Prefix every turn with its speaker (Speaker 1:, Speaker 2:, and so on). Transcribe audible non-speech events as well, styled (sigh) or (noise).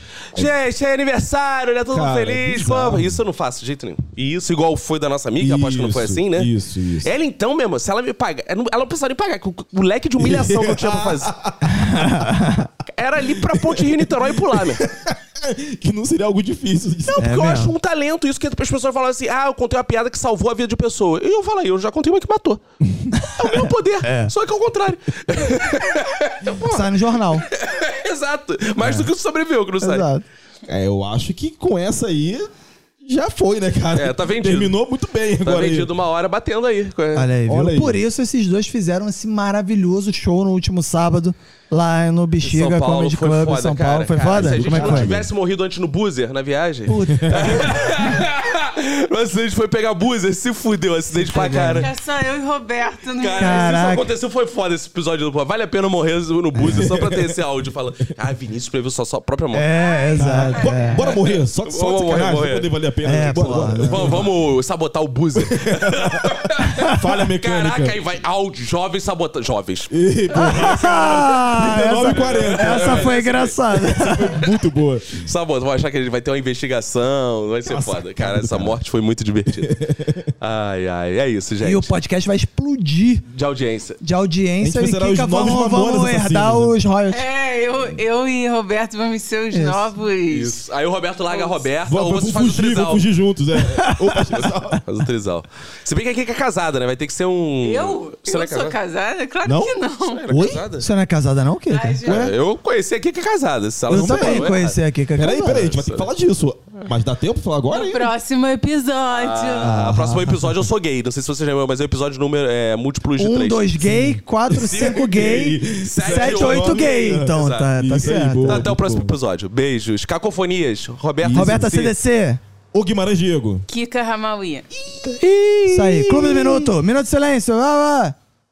Speaker 1: Gente, é aniversário, né? Todo mundo
Speaker 2: Cara, é
Speaker 1: feliz.
Speaker 2: bizarro.
Speaker 1: pô, isso eu não faço de jeito nenhum. E isso, igual foi da nossa amiga, aposto que não foi
Speaker 2: Isso,
Speaker 1: assim, né?
Speaker 2: isso, isso.
Speaker 1: Ela então mesmo, se ela me pagar. Ela não ela não precisava nem pagar, que o o leque de humilhação que eu tinha pra
Speaker 2: (laughs)
Speaker 1: fazer. Era ali pra Ponte Rio Niterói e pular, né?
Speaker 2: (laughs) que não seria algo difícil. de-
Speaker 1: Não, porque eu
Speaker 3: É mesmo.
Speaker 1: acho um talento isso que as pessoas falam assim: ah, eu contei uma piada que salvou a vida de pessoa. E eu falo aí, eu já contei uma que
Speaker 3: (laughs)
Speaker 1: matou. É o meu poder, só que é o contrário. (laughs) então.
Speaker 3: (laughs) Sai no jornal.
Speaker 1: Exato. Mais do que o que sobreviveu, que não sai.
Speaker 3: É. Exato.
Speaker 2: É, eu acho que com essa aí já foi, né, cara?
Speaker 1: É, tá vendido.
Speaker 2: Terminou muito bem
Speaker 1: Tá
Speaker 2: agora. aí.
Speaker 1: vendido uma hora batendo aí.
Speaker 3: Olha aí, viu?
Speaker 2: Olha aí.
Speaker 3: Por isso esses dois fizeram esse maravilhoso show no último sábado, lá no Bexiga Comedy Club em São Paulo. Foi
Speaker 1: cara. Se a
Speaker 3: foda?
Speaker 1: gente
Speaker 3: Como é que
Speaker 1: não
Speaker 3: foi?
Speaker 1: tivesse morrido antes no Boozer, na viagem. (laughs)
Speaker 3: Puta,
Speaker 1: Mas a gente foi pegar Boozer, se fudeu, acidente pra cara.
Speaker 4: É só eu e Roberto né? no
Speaker 1: Cara, se isso
Speaker 3: Caraca.
Speaker 1: aconteceu, foi foda esse episódio do Vale a pena eu morrer no Boozer só pra ter esse áudio falando. Ah, Vinícius previu só sua própria morte.
Speaker 3: é, exato.
Speaker 1: (laughs)
Speaker 2: Bora,
Speaker 3: é.
Speaker 2: bora morrer, só que só
Speaker 1: Vamos
Speaker 2: de sacanagem,
Speaker 1: morrer,
Speaker 2: pra poder valer a pena.
Speaker 3: É,
Speaker 2: bora,
Speaker 3: pô,
Speaker 2: bora.
Speaker 3: né?
Speaker 1: Vamos, vamos sabotar o Boozer.
Speaker 2: Falha mecânica.
Speaker 1: Caraca, aí vai áudio, jovens sabotando. Jovens.
Speaker 2: Ih, porra,
Speaker 3: Ah, essa,
Speaker 2: 19h40.
Speaker 3: essa
Speaker 1: (laughs)
Speaker 3: foi engraçada.
Speaker 2: É. muito boa.
Speaker 1: Sabotando. Vão achar que a gente vai ter uma investigação. Vai ser foda. Cara, essa morte foi muito divertida. ai, ai. É isso, gente.
Speaker 3: E o podcast vai explodir
Speaker 1: De audiência.
Speaker 3: de audiência
Speaker 2: A
Speaker 3: e
Speaker 2: gente vai
Speaker 3: que
Speaker 2: virar os novos
Speaker 3: vamos,
Speaker 2: Mamonas
Speaker 3: vamos herdar
Speaker 2: assassinos, né?
Speaker 3: os royalties.
Speaker 4: É, eu, eu e Roberto vamos ser os novos.
Speaker 1: Isso. Aí o Roberto larga a Roberta ou
Speaker 2: Vamos
Speaker 1: você faz o
Speaker 2: fugir,
Speaker 1: trisal.
Speaker 2: vamos fugir juntos.
Speaker 1: (laughs)
Speaker 2: É. Ou faz trisal.
Speaker 1: Faz o trisal. Se bem que aqui que é casada, né? Vai ter que ser um.
Speaker 4: Eu?
Speaker 1: Você não é
Speaker 4: eu sou
Speaker 1: casada?
Speaker 4: casada? Claro
Speaker 2: Não?
Speaker 4: que não.
Speaker 1: Era
Speaker 3: Oi?
Speaker 1: casada?
Speaker 3: Você não é casada, não, Kika?
Speaker 4: Ai, gente.
Speaker 1: Cara, É, Eu conheci aqui que é casada. Se ela
Speaker 3: Eu
Speaker 1: não falou,
Speaker 3: também
Speaker 1: é
Speaker 3: conheci a Kika.
Speaker 2: Peraí, peraí, a gente vai ter que falar disso. Mas dá tempo pra falar agora,
Speaker 4: No
Speaker 2: hein?
Speaker 4: próximo episódio.
Speaker 1: errado. Ah, próximo episódio eu sou gay. Não sei se você já viu, mas é o episódio número é múltiplos de
Speaker 3: Um,
Speaker 1: três.
Speaker 3: dois gay, quatro, cinco gay,
Speaker 1: sete,
Speaker 3: sete,
Speaker 1: oito
Speaker 3: oito gay.
Speaker 1: gay.
Speaker 3: Então, tá, tá
Speaker 2: Isso aí,
Speaker 3: certo.
Speaker 2: boa.
Speaker 1: Até o próximo episódio. Beijos. Cacofonias. Roberto
Speaker 3: Roberta CDC.
Speaker 2: O Guimarães Diego.
Speaker 4: Kika Ramauia.
Speaker 3: Isso aí. Clube do Minuto. Minuto de silêncio. Ah, ah.